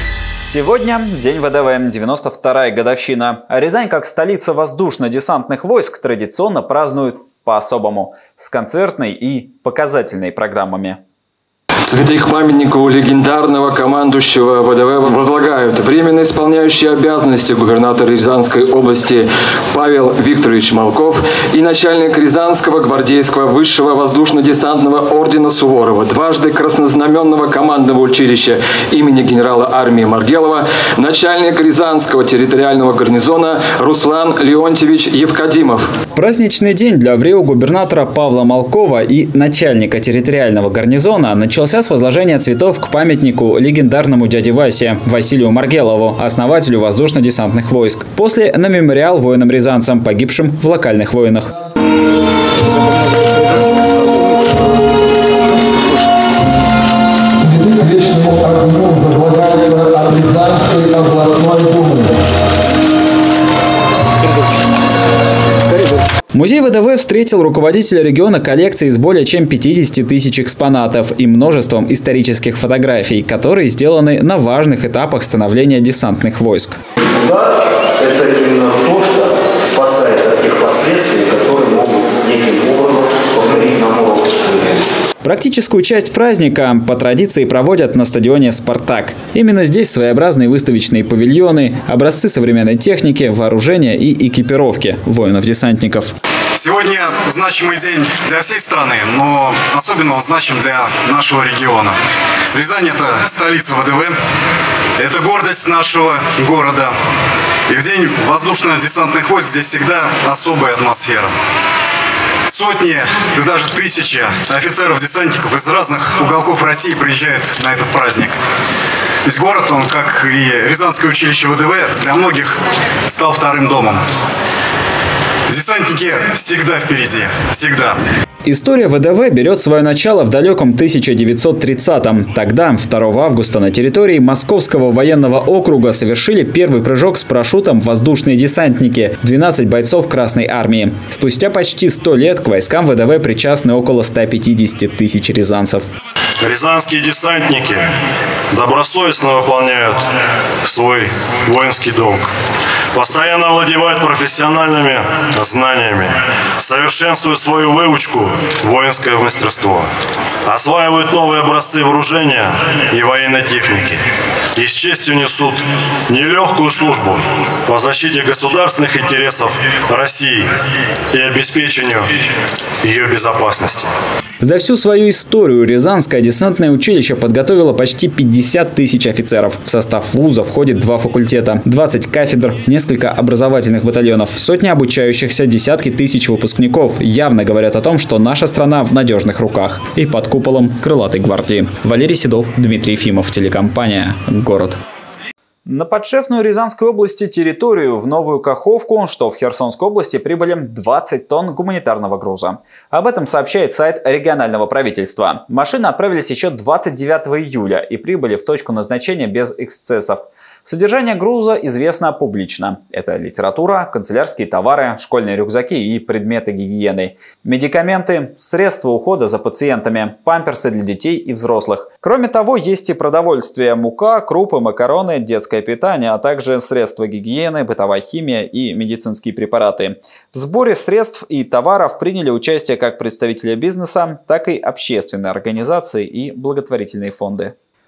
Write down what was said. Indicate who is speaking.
Speaker 1: Сегодня день ВДВ, 92-я годовщина. Рязань, как столица воздушно-десантных войск, традиционно празднует по-особому, с концертной и показательной программами.
Speaker 2: Цветы к памятнику легендарного командующего ВДВ возлагают временно исполняющий обязанности губернатора Рязанской области Павел Викторович Малков и начальник Рязанского гвардейского высшего воздушно-десантного ордена Суворова, дважды краснознаменного командного училища имени генерала армии Маргелова, начальник Рязанского территориального гарнизона Руслан Леонтьевич Евкадимов.
Speaker 1: Праздничный день для ВРИО губернатора Павла Малкова и начальника территориального гарнизона начался с возложения цветов к памятнику легендарному дяде Васе Василию Маргелову, основателю воздушно-десантных войск. После на мемориал воинам-рязанцам, погибшим в локальных войнах. Музей ВДВ встретил руководителя региона коллекции из более чем 50 тысяч экспонатов и множеством исторических фотографий, которые сделаны на важных этапах становления десантных войск.
Speaker 3: Удар – это именно то, что спасает от тех последствий, которые могут неким образом
Speaker 1: Практическую часть праздника по традиции проводят на стадионе «Спартак». Именно здесь своеобразные выставочные павильоны, образцы современной техники, вооружения и экипировки воинов-десантников.
Speaker 4: Сегодня значимый день для всей страны, но особенно он значим для нашего региона. Рязань – это столица ВДВ, это гордость нашего города. И в день воздушно-десантных войск здесь всегда особая атмосфера сотни, да даже тысячи офицеров-десантников из разных уголков России приезжают на этот праздник. То есть город, он, как и Рязанское училище ВДВ, для многих стал вторым домом. Десантники всегда впереди, всегда.
Speaker 1: История ВДВ берет свое начало в далеком 1930-м. Тогда, 2 августа, на территории Московского военного округа совершили первый прыжок с парашютом воздушные десантники – 12 бойцов Красной армии. Спустя почти 100 лет к войскам ВДВ причастны около 150 тысяч рязанцев.
Speaker 5: Рязанские десантники добросовестно выполняют свой воинский долг. Постоянно овладевают профессиональными знаниями, совершенствуют свою выучку, воинское мастерство, осваивают новые образцы вооружения и военной техники и с честью несут нелегкую службу по защите государственных интересов России и обеспечению ее безопасности.
Speaker 1: За всю свою историю Рязанское десантное училище подготовило почти 50 тысяч офицеров. В состав вуза входит два факультета, 20 кафедр, несколько образовательных батальонов, сотни обучающихся, десятки тысяч выпускников явно говорят о том, что наша страна в надежных руках и под куполом крылатой гвардии. Валерий Седов, Дмитрий Ефимов, телекомпания «Город». На подшефную Рязанской области территорию в Новую Каховку, что в Херсонской области, прибыли 20 тонн гуманитарного груза. Об этом сообщает сайт регионального правительства. Машины отправились еще 29 июля и прибыли в точку назначения без эксцессов. Содержание груза известно публично. Это литература, канцелярские товары, школьные рюкзаки и предметы гигиены, медикаменты, средства ухода за пациентами, памперсы для детей и взрослых. Кроме того, есть и продовольствие, мука, крупы, макароны, детское питание, а также средства гигиены, бытовая химия и медицинские препараты. В сборе средств и товаров приняли участие как представители бизнеса, так и общественные организации и благотворительные фонды.